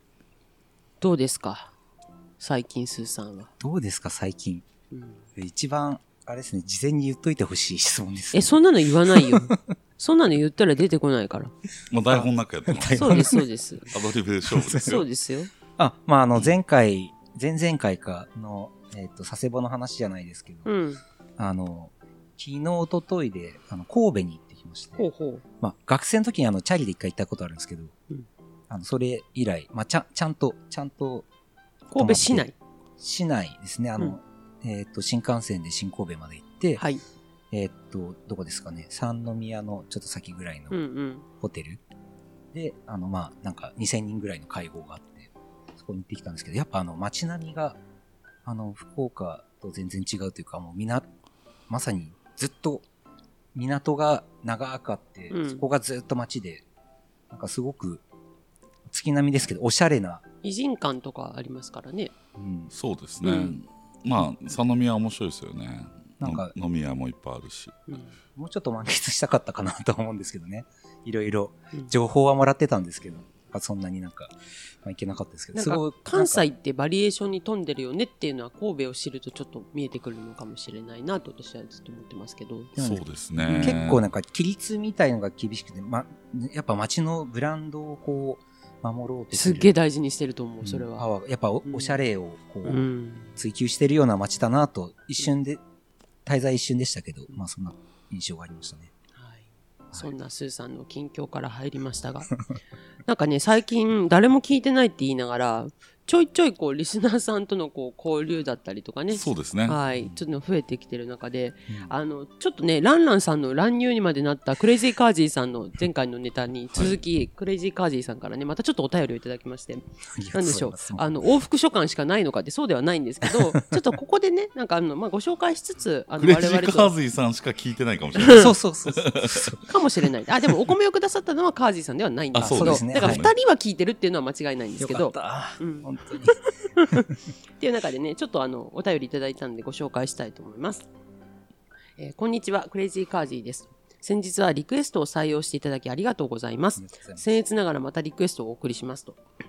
どうですか最近スーさんは。どうですか、最近。うん一番、あれですね、事前に言っといてほしい質問です、え、そんなの言わない よ。そんなの言ったら出てこないから。もう台本なくやってます。そう です、そうです。アドリブで勝負ですそよう。ですよ。あ、まあ、あの、前回、前々回かの、えっ、と、佐世保の話じゃないですけど、うん。あの、昨日、一昨日で、あの、神戸に行ってきまして、ほうほう。まあ、学生の時にあの、チャリで一回行ったことあるんですけど、うんあの、それ以来、まあ、ちゃん、ちゃんと、ちゃんと、神戸市内。市内ですね、あの、えっ、と、新幹線で新神戸まで行って、はい。えっ、と、どこですかね、三宮のちょっと先ぐらいの、うんうん。ホテルで、あの、まあ、なんか2000人ぐらいの会合があって、そこに行ってきたんですけど、やっぱあの街並みが、あの、福岡と全然違うというか、もうみな、まさにずっと港が長くあって、うんそこがずっと街で、なんかすごく月並みですけど、おしゃれな、偉人館とかありますからね。うん、そうですね。うんまあ、三宮は面白いですよね。なんかの飲み屋もいっぱいあるし。うん。もうちょっと満喫したかったかなと思うんですけどね。いろいろうん情報はもらってたんですけど、そんなになんか、まあ、いけなかったですけど、なんすごいか関西ってバリエーションに富んでるよねっていうのは神戸を知るとちょっと見えてくるのかもしれないなと私はずっと思ってますけど。うんそうですね。結構なんか規律みたいのが厳しくて、ま、やっぱ街のブランドをこう守ろうとすっげええ大事にしてると思う、それは。やっぱおうんおしゃれをう。こうん追求してるような街だなと一瞬で滞在一瞬でしたけど、まあ、そんな印象がありましたね。はい。そんなスーさんの近況から入りましたが。 なんかね、最近誰も聞いてないって言いながら、ちょいちょいこうリスナーさんとのこう交流だったりとかね。そうですね。はい。ちょっと増えてきてる中で、うんあの、ちょっとね、ランランさんの乱入にまでなったクレイジーカージーさんの前回のネタに続き、クレイジーカージーさんからね、またちょっとお便りをいただきまして、 なんでしょう、あの、往復書簡しかないのかってそうではないんですけ ど、ちょっとここでね、なんかあの、まあ、ご紹介しつつ、あクの、レイ我ジ々ーカーと、ズイさんしか聞いてないかもしれな い。そうそうそうそう。かもしれない。あ、でもお米をくださったのはカージーさんではないんであすそけうど、ですねだからはい二人は聞いてるっていうのは間違いないんですよけかどっ、た。うん 本当に。っていう中でね、ちょっとあの、お便りいただいたんでご紹介したいと思います。えーこんにちは、クレイジーカージーです。先日はリクエストを採用していただきありがとうございます。僭越ながらまたリクエストをお送りしますと。